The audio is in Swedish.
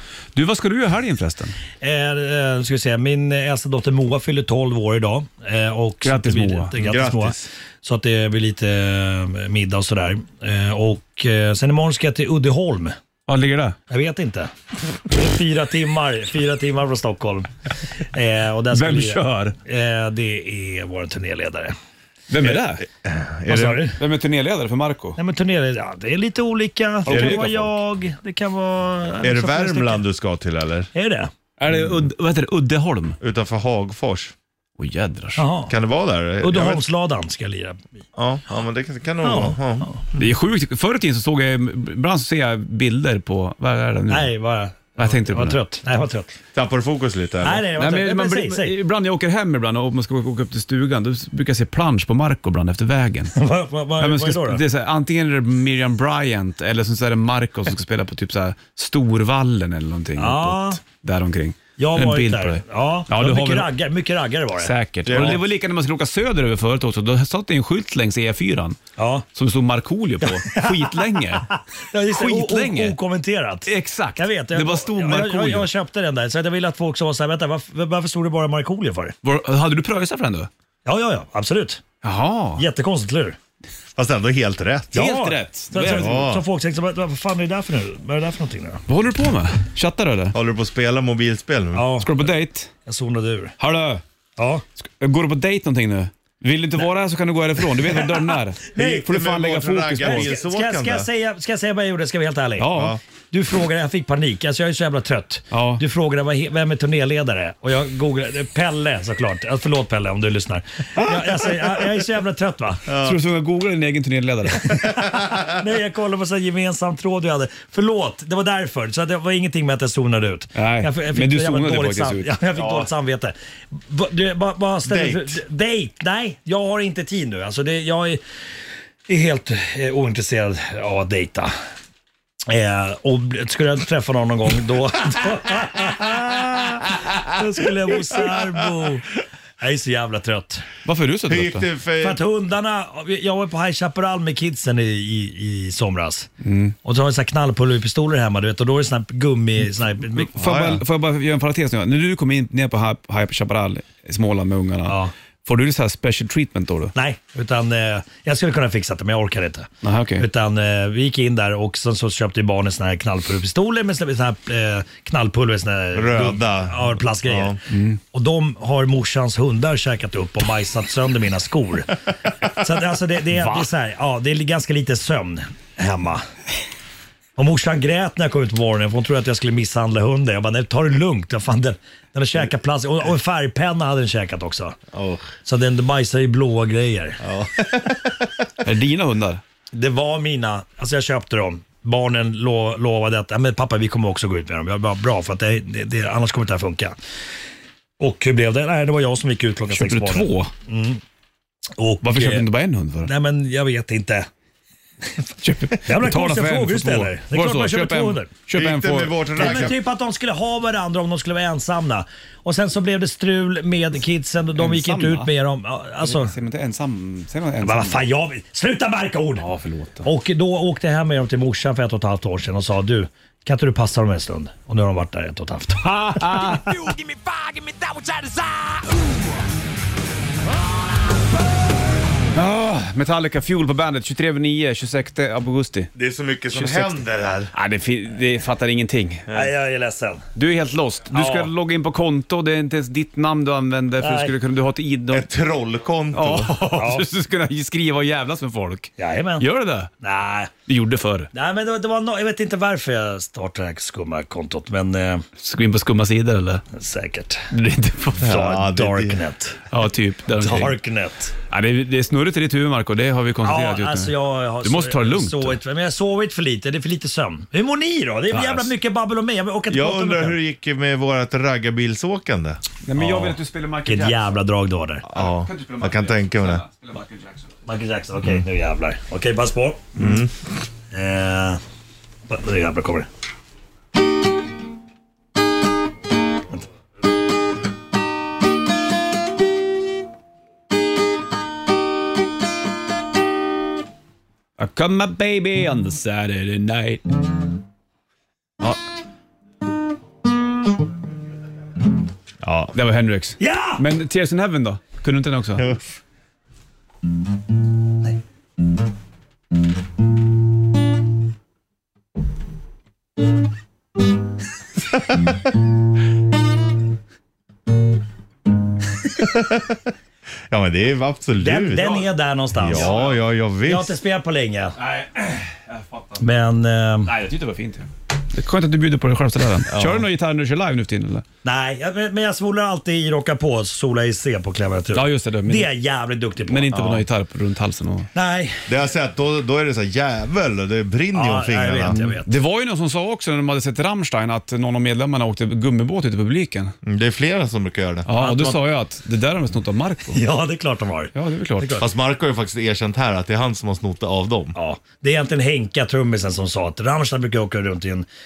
Du, vad ska du göra i helgen förresten? Eh, eh, ska vi säga, min eh, äldsta dotter Moa fyller 12 år idag. Eh, och så att det Grattis, blir, Moa. det- Grattis, Grattis. Moa. Så att det blir lite eh, middag och sådär. Eh, och eh, sen imorgon ska jag till Uddeholm. Var ligger det? Jag vet inte. Det är Fyra timmar, fyra timmar från Stockholm. Eh, och där ska Vem vi- kör? Eh, det är vår turnéledare. Vem är det? Vad sa du? Eh, Vem är turnéledare för Marco? Nej, men turnéledare, ja, det är lite olika. Det kan det- vara jag, det kan vara... är det liksom flera stycken. Värmland du ska till eller? Är det det? Är det Ud- vad heter det? Uddeholm? Utanför Hagfors? Åh jädrars. Jaha. Kan det vara där? Jag vet- Uddeholmsladan ska jag lira. Ja, ja, men det kan, kan nog Ja. vara. Ja. Det är sjukt. Förr i tiden så såg jag, ibland så ser jag bilder på, vad är det nu? Nej, vad Vad Mm. tänkte du på Jag var nu? trött. Nej, jag var trött. Tappar du fokus lite? eller? Nej, nej, jag var Nej, trött. Nej, men man, men säg, blir- säg. ibland när jag åker hem ibland och man ska åka upp till stugan, då brukar jag se plansch på Marco ibland efter vägen. Vad vad- vad- Ja, men vad är ska, då, då? det är så här, antingen är det Miriam Bryant eller så är det Marco som ska spela på typ så här Storvallen eller någonting. Ja. Uppåt, där omkring. Jag har en varit bild på där. dig. Ja, Ja, ja du har mycket, väl- raggar, mycket raggare var det. Säkert. Ja. Och det var likadant när man skulle åka söderöver förut också. Då satt det en skylt längs E4 Ja. som stod Markoolio på skitlänge. Ja, just det. O- o- Skitlänge. Okommenterat. Exakt. Jag vet. Jag, det bara stod jag, jag, jag, Markoolio. jag köpte den där, så att jag ville att folk sa såhär, vänta varför, varför stod det bara Markoolio för? Var- Hade du pröjsat för den då? Ja, ja, ja, absolut. Jaha. Jättekonstigt, eller hur? Fast ändå helt rätt. Helt ja. rätt. Så, Det så, är- så, folk tänkte, vad vad fan är det där för nu? Vad är det där för någonting nu? Vad håller du på med? Chattar du eller? Håller du på att spela mobilspel nu? Ja, Ska du på dejt? jag zonade ur. Hallå! Ja. Går du på dejt någonting nu? Vill du inte vara här så kan du gå härifrån. Du vet var dörren är. Nej. får du fan lägga Vårt fokus raggar- på. Ska- Ska, så ska, kan ska, jag det. säga, ska jag säga vad jag gjorde? Ska jag vara helt ärlig? Ja. Du frågade, jag fick panik. Alltså jag är så jävla trött. Ja. Du frågade vad he- vem är turnéledare och jag googlade Pelle såklart. Ja, Förlåt Pelle om du lyssnar. Jag, alltså, jag, jag är så jävla trött va? Tror du att jag googlar din egen turnéledare? Nej, jag kollade på så här gemensam tråd jag hade. Förlåt, det var därför. Så att det var ingenting med att jag zonade ut. Nej, jag, men du så jävla zonade dåligt faktiskt sam- ut. Ja, jag fick dåligt samvete. Va- Du, bara, bara ställ- Dejt. Dejt? Nej, jag har inte tid nu. Alltså det, jag är, är helt eh, ointresserad av att dejta. Eh, och bl- skulle jag träffa någon någon gång då, då, då skulle jag bo särbo. Jag är så jävla trött. Varför är du så Hur trött gick då? det för... För att hundarna, jag var på High Chaparral med kidsen i, i, i somras. Och så har vi så här knallpulverpistoler hemma du vet och då är det sån här gummi... Sån här, Får jag, Ja, bara, får jag bara göra en parentes nu? När du kom in ner på Hype- Hype Chaparral i Småland med ungarna, Ja. får du så här special treatment då? då? nej, utan eh, jag skulle kunna fixa det men jag orkar inte. Nej, okej. Utan eh, vi gick in där och sen så köpte ju barnen såna här knallpulverpistoler med såna såna här eh, knallpulver, såna här Röda. Ja, plastgrejer. Och de har morsans hundar käkat upp och bajsat sönder mina skor. så att, alltså, det, det, det är så här, ja, det är ganska lite sömn hemma. Och morsan grät när jag kom ut på morgonen för hon trodde att jag skulle misshandla hunden. Jag bara, nej ta det lugnt. Jag fan, den, den har käkat plast och, och en färgpenna hade den käkat också. Åh. Så den bajsar i blåa grejer. Är det dina hundar? Det var mina, alltså jag köpte dem. Barnen lo, lovade att, "Ja, men pappa vi kommer också gå ut med dem. Jag bara, bra för att det, det, det, annars kommer det här funka. Och hur blev det? Nej, det var jag som gick ut klockan Köpte du sex på morgonen. två? Och, Varför köpte du eh, inte bara en hund? För? Nej men jag vet inte. Köp, Jävla betala konstiga för en frågor för du ställer. två. Det är Var klart så? man köper Köp en- två hundar. Köp Hur en gick det med för... vårt Nej, men raggar? typ att de skulle ha varandra om de skulle vara ensamma. Och sen så blev det strul med kidsen och de gick inte Ensamma? ut med dem. Ja, Alltså, Säger man inte ensam? Säger man men ensam? vad fan jag vill. Sluta märka ord! Ja, förlåt. då. Och då åkte jag hem med dem till morsan för ett och ett halvt år sedan och sa du, kan inte du passa dem en stund? Och nu har de varit där ett och ett halvt år. Ah, Metallica Fuel på bandet 23 över 9, 26 augusti. Det är så mycket som 26. händer här. Ah, det, fin- det fattar ingenting. Nej, jag är ledsen. Du är helt lost. Du ska Ja. logga in på konto, det är inte ens ditt namn du använder för du Nej. skulle kunna, du har ett id. Ett trollkonto. Ja, så du skulle kunna skriva och jävlas med folk. Jajamän. Gör du det? Nej. Du gjorde förr. Nej, men det, det var no- jag vet inte varför jag startade det här skumma kontot, men eh, Ska in på skumma sidor eller? säkert. Du är inte på Ja, det- Darknet. Ja, typ. Där omkring. Darknet. ja, det, är, det är snurrigt i ditt huvud Marco, det har vi Ja, konstaterat just alltså nu. jag har Du måste ta det lugnt. Sovit, men jag har sovit för lite, det är för lite sömn. Hur mår ni då? Det är Ja, jävla alltså. mycket babbel om mig. Jag vill åka till Jag Gotland undrar med hur den. det gick med vårt raggarbilsåkande. Nej, men jag vill att du spelar Michael Vilket Jackson. jävla drag du har där. Ja, du spela jag kan typ tänka mig det. Spela Michael Jackson. Michael Jackson, okej nu jävlar. Okej, pass på. Eh, va- nu jävlar kommer det. Vänta. I cut my baby on the Saturday night. Ja. Det var Hendrix. Ja! Men Tears in Heaven då? Kunde du inte den också? Ja men det är absolut. Den, den är där någonstans. Ja, ja, ja Jag har inte visst. spelat på länge, Nej, jag fattar. men eh, Nej, jag tyckte det var fint. Det är skönt att du bjuder på dig själv sådär. Kör du någon gitarr när du kör live nu för tiden eller? nej. jag- Men men jag svolar alltid i rocka på, solar i C på klaviaturen. Ja, just det. Men, Det är jag jävligt duktig på. men inte på någon gitarr runt halsen. Och... Nej, Det har jag sett, då, då är det så här jävel och det brinner ju om ja, jag fingrarna. vet, jag vet. Det var ju någon som sa också när de hade sett Rammstein att någon av medlemmarna åkte gummibåt ute i publiken. Mm, Det är flera som brukar göra det. Ja, och då sa jag att det där har de snott av Marco. Ja, det är klart de har. Ja, det är väl klart. Fast Marco har ju faktiskt erkänt här att det är han som har snott det av dem. Ja, det är egentligen Henka, trummisen, som sa att Rammstein brukar åka runt i en,